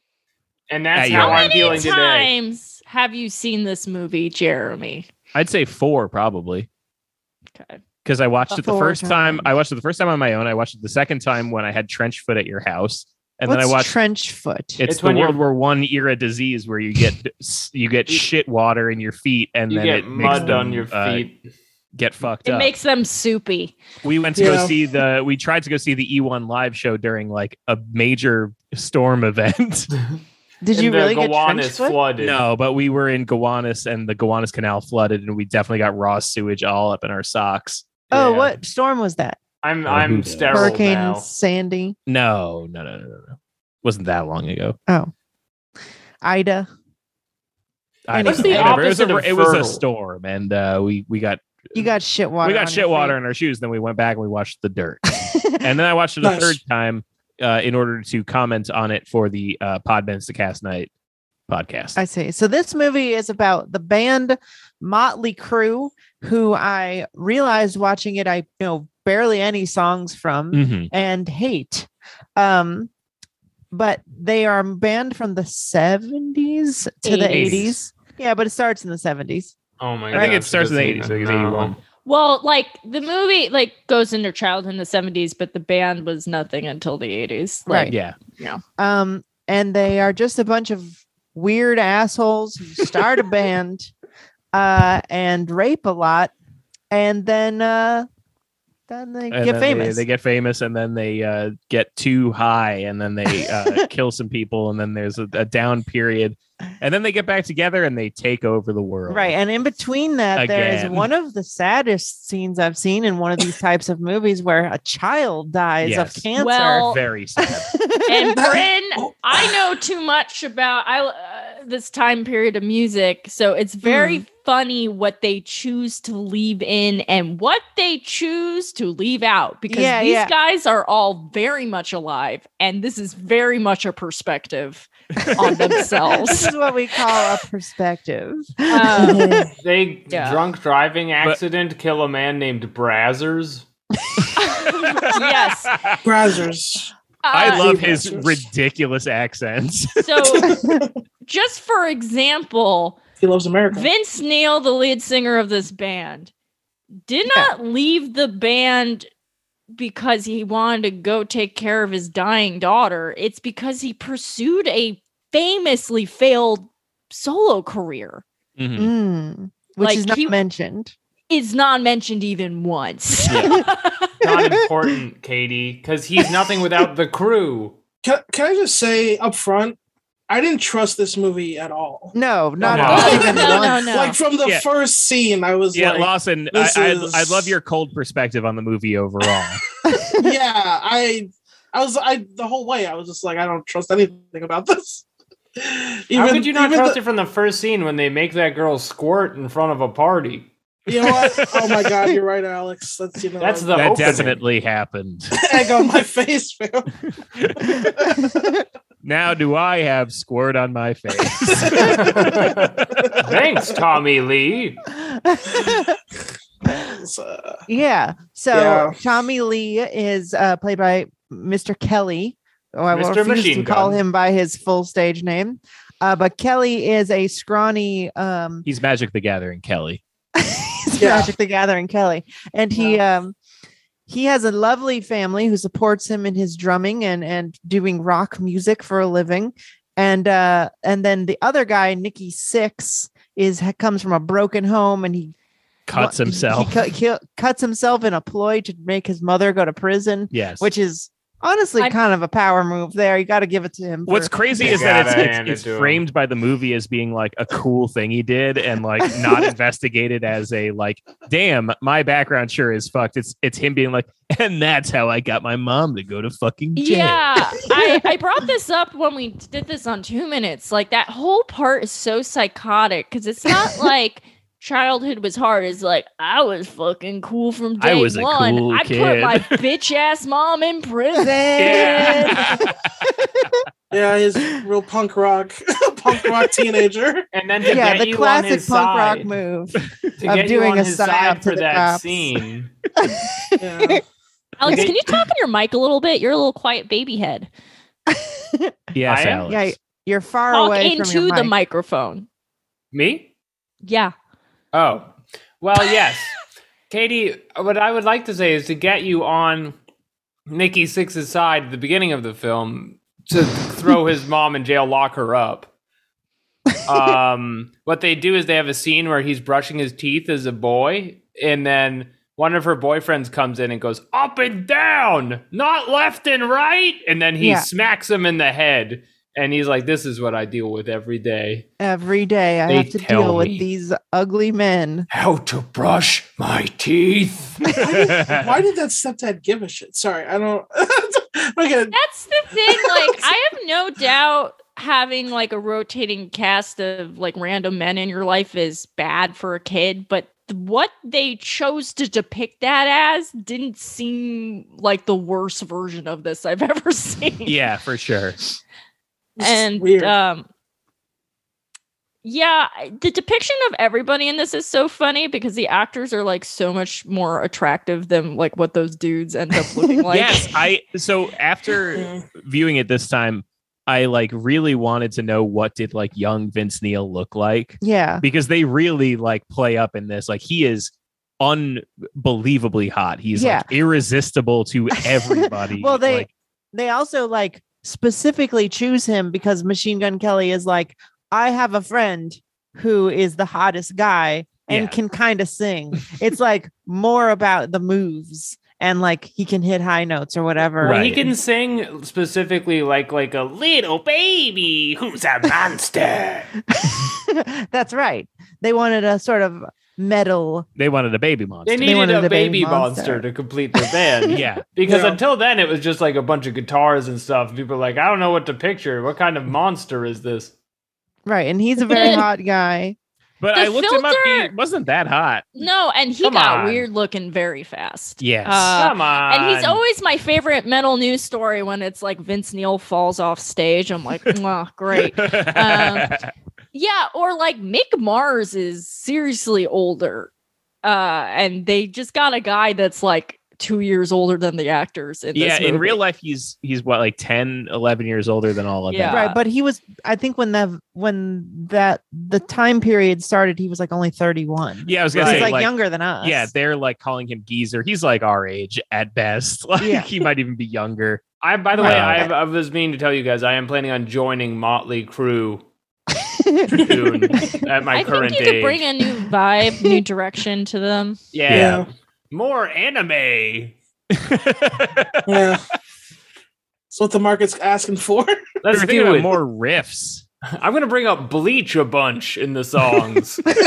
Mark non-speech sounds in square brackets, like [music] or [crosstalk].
and that's At your- how I'm How many feeling today. times have you seen this movie, Jeremy? I'd say four probably. Okay. because I watched A it the four first time. times. I watched it the first time on my own. I watched it the second time when I had trench foot at your house, and what's then I watched. trench foot. it's, It's the when you're- World War One era disease where you get you get You- shit water in your feet, and You then get it makes mud them, on your uh, feet. get fucked It up. makes them soupy. we went to Yeah. go see the. We tried to go see the E1 live show during like a major storm [laughs] event. Did and you the really get trench Gowanus foot? flooded. no, but we were in Gowanus, and the Gowanus Canal flooded, and we definitely got raw sewage all up in our socks. Oh, Yeah. what storm was that? I'm Oh, who I'm knows? sterile Hurricane now. Sandy, No, no, no, no, no, no. Wasn't that long ago? Ida. I And don't it's know, the whatever. It was, opposite a, of it was a fertile. storm, and uh, we we got You got shit water. we on got your shit water feet. in our shoes. Then we went back and we watched [laughs] the dirt, and then I watched it a Nice. third time uh, in order to comment on it for the uh, Podbens to Cast Night podcast. I see. So this movie is about the band Motley Crue, who I realized watching it, I know barely any songs from Mhm. and hate. Um, but they are banned from the 70s to the 80s. 80s. Yeah, but it starts in the 70s. Oh my I god. think it starts in the 80s, like it's 81. Well, like the movie like goes into childhood in the 70s, but the band was nothing until the 80s. Like, Right. Yeah, Um, and they are just a bunch of weird assholes who start a band uh, and rape a lot. And then uh, then they get And then they- famous. They, get famous, and then they uh, get too high, and then [laughs] they uh, kill some people, and then there's a, a down period, and then they get back together and they take over the world. Right. And in between that, there is Again. one of the saddest scenes I've seen in one of these types of movies where a child dies Yes. of cancer. Well- Very sad. [laughs] and Bryn, Oh. I know too much about I uh, this time period of music, so it's very Hmm. funny what they choose to leave in and what they choose to leave out because Yeah, these yeah. guys are all very much alive, and this is very much a perspective [laughs] on this themselves. is what we call a perspective. Hmm. Um, Uh-huh. They Yeah. drunk driving accident kill a man named Brazzers. [laughs] [laughs] Yes. Brazzers. I uh, love Two his verses. ridiculous accents. so, just for example, He loves America. Vince Neil, the lead singer of this band, did not leave the band because he wanted to go take care of his dying daughter. It's because he pursued a famously failed solo career. Mhm. Mm, which Like, is not he- mentioned. It's not mentioned even once. [laughs] [laughs] Not important, Katie, because he's nothing without the crew. Can, can I just say up front, I didn't trust this movie at all. No, not No. at all. even [laughs] No, no, once. no. Like from the Yeah. first scene, I [laughs] was Yeah, like, Lawson, I, this I, is- I love your cold perspective on the movie overall. [laughs] yeah, I, I was, I the whole way, I was just like, I don't trust anything about this. How could you not even trust the- it from the first scene when they make that girl squirt in front of a party? You know [laughs] what? Oh my god, you're right, Alex. That's you know That's the that opening. definitely happened. [laughs] egg on my face, [laughs] man. Now, do I have squirt on my face? [laughs] Thanks, Tommy Lee. It's, uh, yeah. So Yeah. Tommy Lee is uh, played by Mr. Kelly. Oh, I will Mr. refuse to Machine call Gun. him by his full stage name. Uh, but Kelly is a scrawny um, [laughs] He's Magic the Gathering Kelly. It's Yeah. Magic the Gathering Kelly. And he um he has a lovely family who supports him in his drumming and and doing rock music for a living. And uh and then the other guy, Nikki Six, is ha- comes from a broken home and he Cuts wa- himself. He, cu- kill- cuts himself in a ploy to make his mother go to prison, yes. which is Honestly, I- kind of a power move there. You got to give it to him. [laughs] What's for- crazy You is that gotta it's, it's, hand it it's to him. framed by the movie as being like a cool thing he did and like not investigated as a like, damn, my background sure is fucked. It's it's him being like, and that's how I got my mom to go to fucking jail. Yeah, I, I brought this up when we did this on two minutes. Like that whole part is so psychotic because [laughs] it's not like childhood was hard. It's like I was fucking cool from I day was a one. cool I kid." put [laughs] my bitch ass mom in prison. Yeah. [laughs] Yeah, he's real punk rock, [laughs] punk rock teenager. And then to Yeah, get the you on classic his punk side, rock move. to of get you doing on a his psyop side to for the that cops. scene. Yeah. Alex, Okay. can you talk in your mic a little bit? You're a little quiet baby head. Yes, I am? Alex. Yeah, you're far Talk away into from your the mic. microphone. Me? Yeah. Oh, well, yes. Katie, what I would like to say is to get you on Nikki Six's side at the beginning of the film to throw his mom in jail, lock her up. Um, what they do is they have a scene where he's brushing his teeth as a boy, and then one of her boyfriends comes in and goes up and down, not left and right, and then he Yeah. smacks him in the head, and he's like, "This is what I deal with every day." Every day I They have to tell deal with me. these ugly men. How to brush my teeth. [laughs] Why did that stepdad give a shit? Sorry, I don't. [laughs] okay, That's the thing. Like, I have no doubt having like a rotating cast of like random men in your life is bad for a kid, but th- what they chose to depict that as didn't seem like the worst version of this I've [laughs] ever seen. yeah, for sure. this is and weird. um yeah I- the depiction of everybody in this is so funny because the actors are like so much more attractive than like what those dudes end up looking like yes, I so [laughs] after Yeah. viewing it this time, I like really wanted to know what did like young Vince Neil look like. Yeah. because they really like play up in this. Like he is unbelievably hot. He's like irresistible [laughs] to everybody. Well, they Like, they also like specifically choose him because Machine Gun Kelly is like, I have a friend who is the hottest guy and Yeah. can kind of sing. it's like more about the moves and like he can hit high notes or whatever. Well, He Right. can sing specifically like like a little baby who's a monster. [laughs] [laughs] That's right. They wanted a sort of metal. they wanted a baby monster. they They needed wanted a the baby, baby monster. monster. to complete their [laughs] band. yeah, Because Yeah. until then it was just like a bunch of guitars and stuff. People are like, I don't know what to picture. What kind of monster is this? Right. And he's a very And- hot guy. but The I looked him up. He filter- wasn't that hot. no and he Come got on. weird looking very fast Yes. Uh, Come on. and he's always my favorite metal news story when it's like Vince Neil falls off stage. I'm [laughs] like, oh, [laughs] great. um, Yeah, or like Mick Mars is seriously older. Uh, and they just got a guy that's like two years older than the actors. In yeah, this in movie. real life, he's he's what like 10, 11 years older than all of Yeah. them. Right. But he was, I think when that when that the time period started, he was like only 31. Yeah, I was He's gonna say like, like, younger than us. yeah, they're like calling him geezer. He's like our age at best. [laughs] Like Yeah. he might even be [laughs] younger. I by the way, Right. I, have, I was meaning to tell you guys I am planning on joining [laughs] Motley Crue [laughs] soon [laughs] at my I current think you age. could bring a new vibe, [laughs] new direction to them. yeah. Yeah. More anime. yeah. It's what the market's asking for. [laughs] Let's We're thinking do of it. more riffs. I'm gonna bring up Bleach a bunch in the songs.